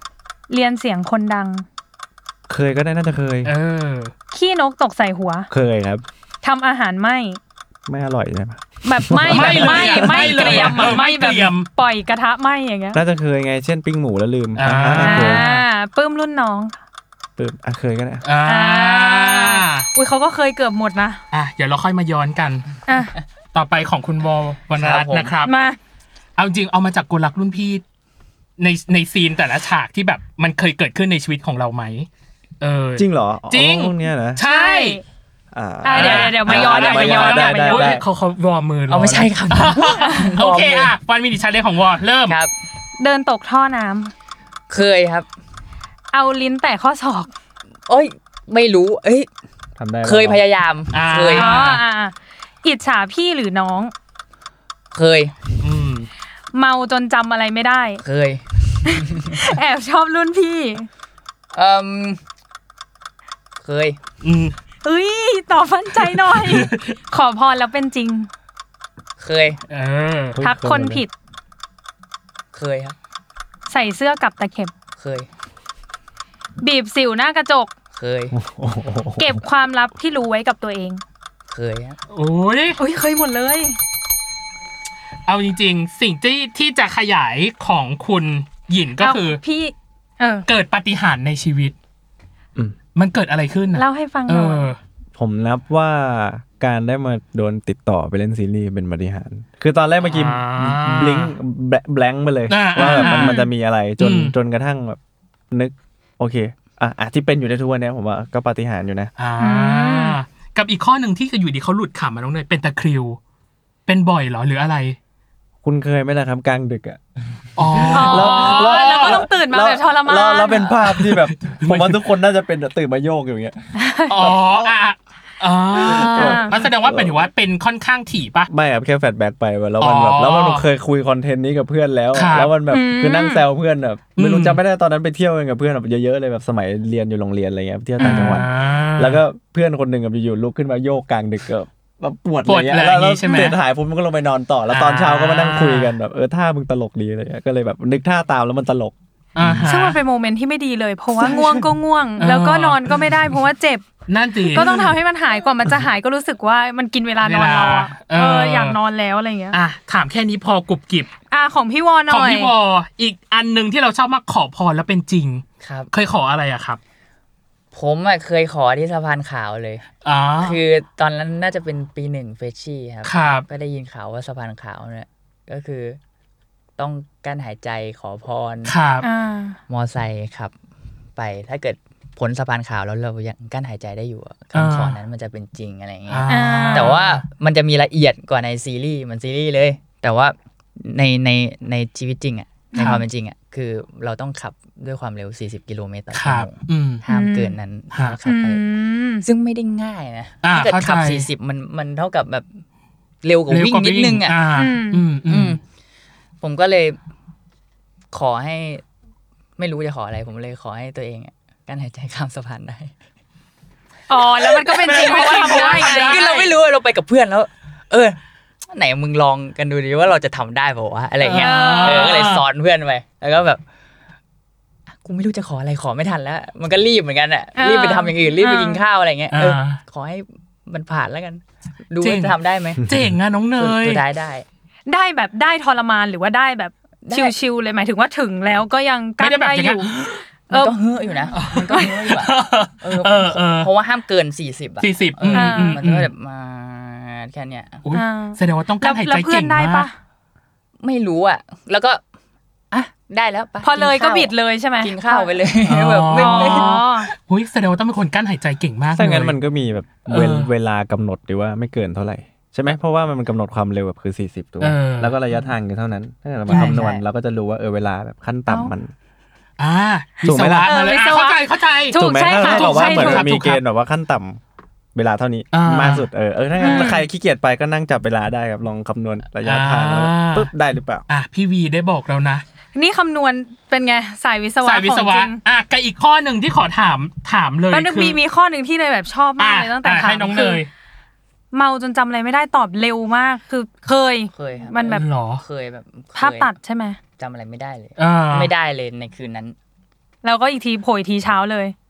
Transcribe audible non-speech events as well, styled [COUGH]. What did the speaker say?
เรียนเสียงคนดัง เคยก็ได้น่าจะเคย เออ ขี้นกตกใส่หัว เคยครับ ทำอาหารไหม ไม่อร่อยใช่ไหม แบบไหม ไม่ แบบไหมไหมเลยอะไม่เล เก ยอะ รียม เอ อะ อ ไหม ไม่ แบบ เกรียม ปล่อยกระทะไหมอย่างเงี้ย น่าจะเคยไง เช่นปิ้งหมูแล้วลืม อ่า อ่าเค อ่าย ปลื้มรุ่นน้อง เอออ่ะเคยก็ได้ อ่า อ่า อุ้ยเขาก็เคยเกือบหมดนะ อ่ะเดี๋ยวเราค่อยมาย้อนกัน อ่ะ ต่อไปของคุณวอลวรรณรัตน์ ครับผม นะครับ มา เอาจริงเอามาจากกุลักรุ่นพี่ในในซีนแต่ละฉากที่แบบมันเคยเกิดขึ้นในชีวิตของเราไหมเออ จริงเหรอ จริง อ๋อพวกเนี้ยนะ ใช่ อ่า อ่ะเดี๋ยวเดี๋ยวมาย้อน เดี๋ยวมาย้อน เดี๋ยวมาย้อน ได้ได้ได้ เฮ้ยเขาเขาวอร์มมือ เอาไม่ใช่ครับ [LAUGHS] โอเคอ่ะวันมินิชาเลนของวอลเริ่ม ครับ เดินตกท่อน้ำ เคยครับ เอาลิ้นแตะข้อศอก โอ้ย ไม่รู้ เอ้ย ทำได้ เคยพยายาม อ่า เคย อ๋ออ่ะอ่ะอิจฉาพี่หรือน้อง เคย อืม เมาจนจำอะไรไม่ได้ [LAUGHS] เคย แอบชอบรุ่นพี่ เอ่มเคย อืม เอ้ยตอบฟันใจหน่ [LAUGHS] อย ขอพรแล้วเป็นจริง เคย เออ เฮ้ย ทักคนผิด เคยครับ ใส่เสื้อกับตะเข็บ เคย บีบสิวหน้ากระจก เคย โอ้โห เก็บความลับที่รู้ไว้กับตัวเอง เคยครับ โอ้ย เอ้ยเคยหมดเลย เอาจริงๆ สิ่งที่ที่จะขยายของคุณหยินก็คือ เอาพี่ เออ เกิดปาฏิหารย์ในชีวิต มันเกิดอะไรขึ้นนะ เล่าให้ฟังห เอ น่อย อ ผมนับว่าการได้มาโดนติดต่อไปเล่นซีรีส์เป็นบริหารย์คือตอนแรกเมื่อกี้ อ่า บลิงก์แบงค์ไปเลย อ่า ว่าแบบ อ่า มันมันจะมีอะไรจน อืม จนกระทั่งแบบนึก โอเคอ่ะอ่ะที่เป็นอยู่ในทุกวันเนี้ยผมว่าก็ปาฏิหาริย์อยู่นะ อ่า กับอีกข้อหนึ่งที่อยู่ดีเขาหลุดขำมาน้องเนยเป็นตะคริว เป็นบ่อยเหรอหรืออะไร คุณเคยไหมล่ะครับกลางดึกอ่ะ [LAUGHS] อ๋อ อ๋อ เรา แล้วก็ต้องตื่นมาแบบทรมาน แล้วแล้วเป็นภาพที่แบบ [LAUGHS] ผมว่าทุกคนน่าจะเป็นแบบตื่นมาโยกอยู่อย่างเงี้ย อ๋ออ่ะอ่า อ่า มันแสดงว่าเป็นถือว่าเป็นค่อนข้างถี่ปะ ไม่ครับแค่แฟลชแบ็กไปแล้วมันแบบ อ๋อ แล้วมันเคยคุยคอนเทนต์นี้กับเพื่อนแล้ว ครับ แล้วมันแบบ อืม คือนั่งแซวเพื่อนแบบไม่ อื รู้ ม จำไม่ได้ตอนนั้นไปเที่ยวกันกับเพื่อนแบบเยอะๆเลยแบบสมัยเรียนอยู่โรงเรียนอะไรเงี้ยเที่ยวต่างจังหวัด อ่า แล้วก็เพื่อนคนหนึ่งแบบอยู่ๆลุกขึ้นมาโยกกลางดึกก็แบบปวดอะไรเงี้ ปวดอะยไร แล้ว อย่างงี้ใช่ไหม เสร็จหายผมมันก็ลงไปนอนต่อแล้วตอน อ่า เช้าก็มานั่งคุยกันแบบเออท่ามึงตลกดีอะไรเลยก็เลยแบบนึกท่าตามแล้วมันตลก อ่าฮะ ซึ่งมันเป็นโมเมนต์ที่ไม่ดีเลย เพราะว่าง่วงก็ง่วง เออ แล้วก็นอนก็ไม่ได้เพราะว่าเจ็บ นั่นสิ ก็ต้องทำให้มันหายกว่ามันจะหายก็รู้สึกว่ามันกินเวลานอนเราอะ เวลาเออ เอออยากนอนแล้วอะไรอย่างเงี้ย อ่ะถามแค่นี้พอกรุบกริบ อ่ะของพี่วอห ขน่องอย พี่วออีกอันหนึ่งที่เราชอบมากขอพรแล้วเป็นจริง ครับ เคยขออะไรอะครับ ผมอ่ะเคยขอที่สะพานขาวเลย อ๋อ คือตอนนั้นน่าจะเป็นปีหนึ่งเฟชชี่ครับ ครับ ก็ได้ยินข่าวว่าสะพานขาวเนี่ยก็คือต้องกั้นหายใจขอพร ครับ อ่า มอไซค์ขับ ไปถ้าเกิดผลสะพานขาวแล้วเรายังกั้นหายใจได้อยู่อะ อ่า คำขอนั้นมันจะเป็นจริงอะไรอย่างเงี้ย อ่า แต่ว่ามันจะมีละเอียดกว่าในซีรีส์มันซีรีส์เลย แต่ว่าในในในชีวิตจริงอะคในรับ ความเป็นจริงอะคือเราต้องขับด้วยความเร็ว 40 กิโลเมตรต่อ ค ชั่ว รับ โมง อืม ห้ามเกินนั้น ครับ ห้ามขับไป อืม ซึ่งไม่ได้ง่ายนะ อ่า ถ้าเกิด เข้าใจ ขับ 40 มันมันเท่ากับแบบเร็วกว่าวิ่งนิดนึงอะ อ่า อืม อืมอื อื ม มผมก็เลยขอให้ ไม่รู้จะขออะไร ผมเลยขอให้ตัวเองอะกั้นหายใจข้ามสะพานได้ อ๋อ แล้วมันก็เป็นจริงเพราะว่าทำได้ไง คือเราไม่รู้อะเราไปกับเพื่อนแล้ว เออ ไหนมึงลองกันดูดิว่าเราจะทำได้เปล่าวะอะไรเงี้ย เอ เอ อ อก็เลยสอนเพื่อนไปแล้วก็แบบอ่ะกูไม่รู้จะขออะไรขอไม่ทันแล้ว มันก็รีบเหมือนกันอะรีบไปทำอย่างอื่นรีบไปกินข้าวอะไรเงี้ย อ่ เออา ขอให้มันผ่านแล้วกัน ดู จริ ว่าง จะทำได้ไหม เจ๋งอะน้องเนย สุดท้ายได้ ได้แบบได้ทรมานหรือว่าได้แบบ ได้ ชิวๆเลยหมายถึงว่าถึงแล้วก็ยัง ไม่ กั้น ได้แบบ ได้ ออยย่างเงี้ยู่ มันก็เฮ้ออยู่นะมันก็เฮ้ออยู่อะเออ เออเออ เพราะว่าห้ามเกินสี่สิบอะ สี่สิบ เอ อืม ออ อืม มัน อื ก็ ม แบบมาแค่เนี้ย อุ๊ย อ่า แสดงว่าต้องกา แล้ ร ว หาย แล้ ใจ วเพื่อ เก่ น ง ได้ มา ปะ ก ไม่รู้อ่ะ แล้วก็อ่ะได้แล้วไป พอเลยก็ นข้าว บิดเลยใช่ไหม กินข้าวไปเลย อ๋อ แบบไม่ อ๋อ ไม่ อุ้ยแสดงว่าต้องเป็นคนกั้นหายใจเก่งมาก ถ้างั้น เลย มันก็มีแบบเวล เออ เวลากำหนดดีว่าไม่เกินเท่าไหร่ใช่ไหมเพราะว่ามันกำหนดความเร็วแบบคือ 40ถูกไหม เออ แล้วก็ระยะทางคือเท่านั้นถ้าเกิดเรามาคำนวณเราก็จะรู้ว่าเออเวลาแบบขั้นต่ำมัน อ่าวิ ถูกไหมล่ะ ศวมาเลเออยวิศ อ่ะ วะ เข้าใจเข้าใจ ถู ถู ก กไหม ใช่ค่ะ ถ้า ถูกเราบอกว่า ใช่ เหมือน ถูก มันมี ถูก เกณฑ์แบบว่าขั้นต่ำเวลาเท่านี้ อ่าม มากสุดเออเออถ้างั้น อืม ใครขี้เกียจไปก็นั่งจับเวลาได้ครับลองคำนวณระยะทางแล้ว อ่า ปุ๊บได้หรือเปล่า อ่ะพี่วีได้บอกเรานะ [LAUGHS] นี่คำนวณเป็นไงสายวิศวะ สายวิ ข ศ อง วะ จริง อ่ะกับอีกข้อหนึ่งที่ขอถามถามเลย แล้วนึก คือ มีมีข้อหนึ่งที่เนยแบบชอบมากอ่ะเลยตั้งแต่ อ่ะ ถาม ให้น้อง คื เนย เมาจนจำอะไรไม่ได้ตอบเร็วมากคือเคย เคยครับ มันแบบ หรอ เคยแบบเคย ภาพตัดใช่ไหม จำอะไรไม่ได้เลย เออ ไม่ได้เลยในคืนนั้น แล้วก็อีกทีโผล่อีกทีเช้าเลย